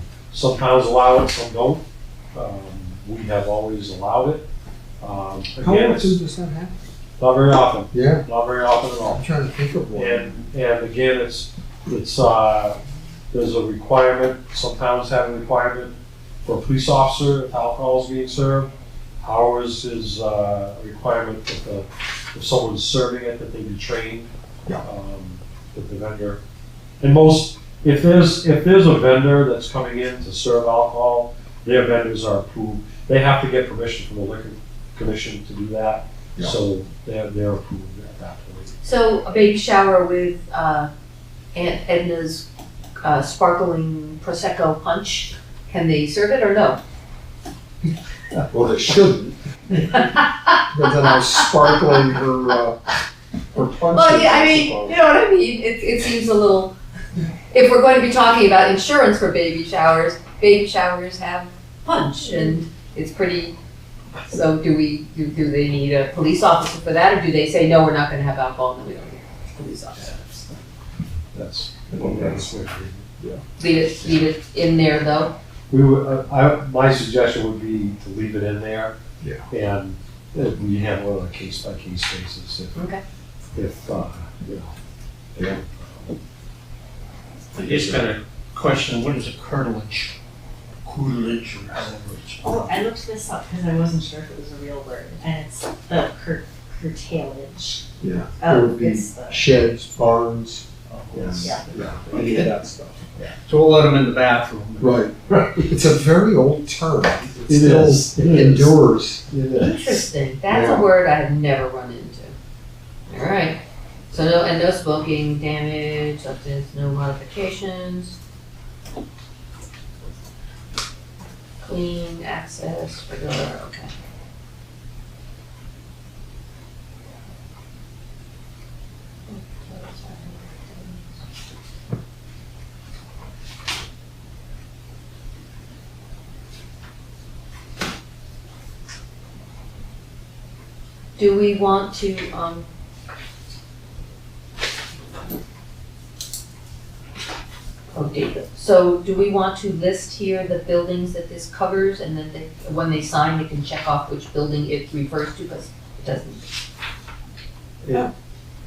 Some towns allow it, some don't. Um, We have always allowed it. Um, How Again, often it's does that happen? not very often, Yeah, not very often at all. I'm trying to think of one. And, and again, it's, it's, uh, there's a requirement, some towns have a requirement for a police officer if alcohol is being served. Ours is uh, a requirement that the, if someone's serving it, that they be trained. Yeah. um, That the vendor, and most, if there's, if there's a vendor that's coming in to serve alcohol, their vendors are approved. They have to get permission from the liquor commission to do that, Yeah. so they're, they're approved at that point. So a baby shower with uh, Aunt Edna's uh, sparkling prosecco punch. Can they serve it or no? Well, they shouldn't. But then I was sparkling her, uh, her punches. Well, yeah, I mean, suppose. you know what I mean. It, it seems a little. If we're going to be talking about insurance for baby showers, baby showers have punch, and it's pretty. So do we? Do, do they need a police officer for that, or do they say no? We're not going to have alcohol, and we don't need police officers. That's. that's Leave it. Leave it in there though. We would, uh, I, my suggestion would be to leave it in there. Yeah. And uh, we handle it on a case by case basis if. Okay. If, uh, you know. I just got a question, what is a curtilage? Curtilage or however it's. Oh, I looked this up because I wasn't sure if it was a real word, and it's the cur- curtailage. Yeah. It would Oh, be it's the. Sheds, barns, Yes. Yeah. yeah, any of that stuff. So we'll let them in the bathroom. Right. It's a very old term. It still is, it is. Endures. Yeah. Interesting. That's Yeah. a word I have never run into. All right. So no, and no smoking, damage, substance, no modifications. Clean access, regular. Okay. Do we want to, um, oh, David, so do we want to list here the buildings that this covers and then they, when they sign, they can check off which building it refers to, because it doesn't. The